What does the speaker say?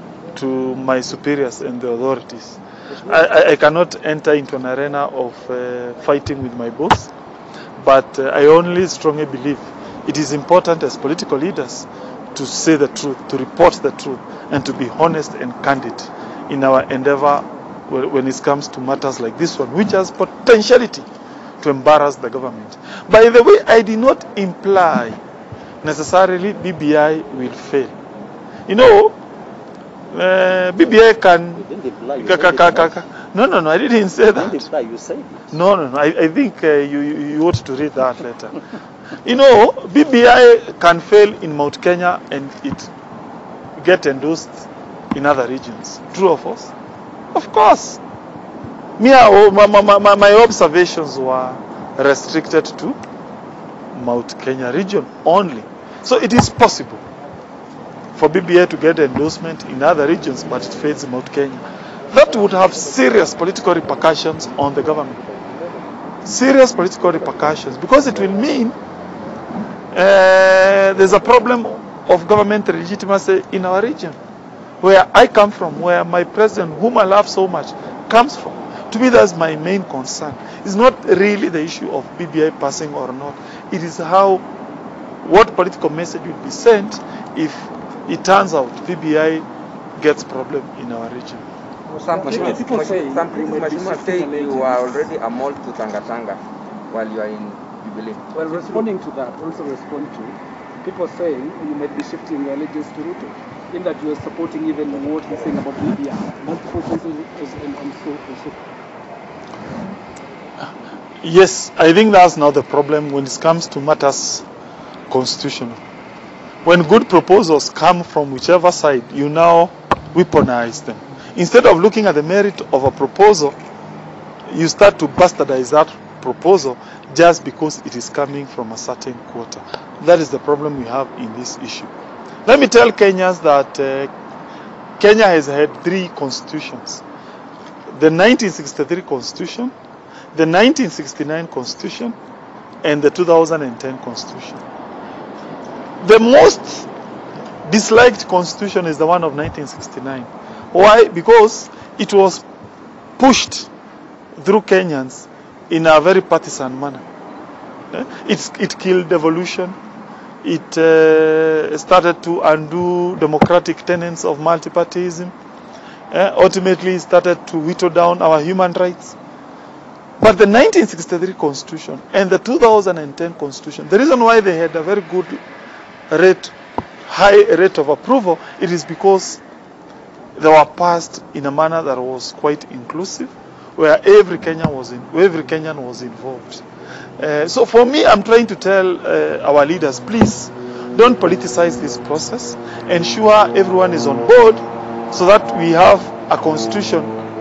to my superiors and the authorities. I, I, cannot enter into an arena of uh, fighting with my boss, but uh, I only strongly believe it is important as political leaders to say the truth, to report the truth, and to be honest and candid in our endeavor when it comes to matters like this one, which has potentiality to embarrass the government. By the way, I did not imply necessarily BBI will fail. You know, uh, BBI can. you didn't imply you ka- it, ka- no? No, no, I didn't say You that. imply you said it. No, no, no. I, I think uh, you, you you ought to read that letter. you know, BBI can fail in Mount Kenya and it get endorsed in other regions. True or false? Of course. Me, my, my, my, my observations were restricted to Mount Kenya region only. So it is possible for BBI to get endorsement in other regions, but it fails Mount Kenya. That would have serious political repercussions on the government. Serious political repercussions because it will mean uh, there's a problem of government legitimacy in our region. Where I come from, where my president, whom I love so much, comes from. To me, that's my main concern. It's not really the issue of BBI passing or not. It is how, what political message will be sent if it turns out BBI gets problem in our region. Some People- critics, people say some you critics, might be Mheshimiwa, shifting say you are already a mole to Tanga Tanga while you are in Jubilee. Well, responding to that, also respond to people saying you might be shifting your allegiance to Ruto, in that you are supporting even what he's saying about Libya, multiple places and, and so and so. Yes, I think that's not the problem when it comes to matters constitutional. When good proposals come from whichever side, you now weaponize them. Instead of looking at the merit of a proposal, you start to bastardize that proposal just because it is coming from a certain quarter. That is the problem we have in this issue. Let me tell Kenyans that uh, Kenya has had three constitutions the 1963 constitution, the 1969 constitution, and the 2010 constitution. The most disliked constitution is the one of 1969. Why? Because it was pushed through Kenyans in a very partisan manner. Eh? It's, it killed devolution. It uh, started to undo democratic tenets of multipartyism. Eh? Ultimately, it started to whittle down our human rights. But the 1963 Constitution and the 2010 Constitution, the reason why they had a very good rate, high rate of approval, it is because they were passed in a manner that was quite inclusive, where every Kenyan was in, where every Kenyan was involved. Uh, so for me, I'm trying to tell uh, our leaders, please don't politicize this process. Ensure everyone is on board so that we have a constitution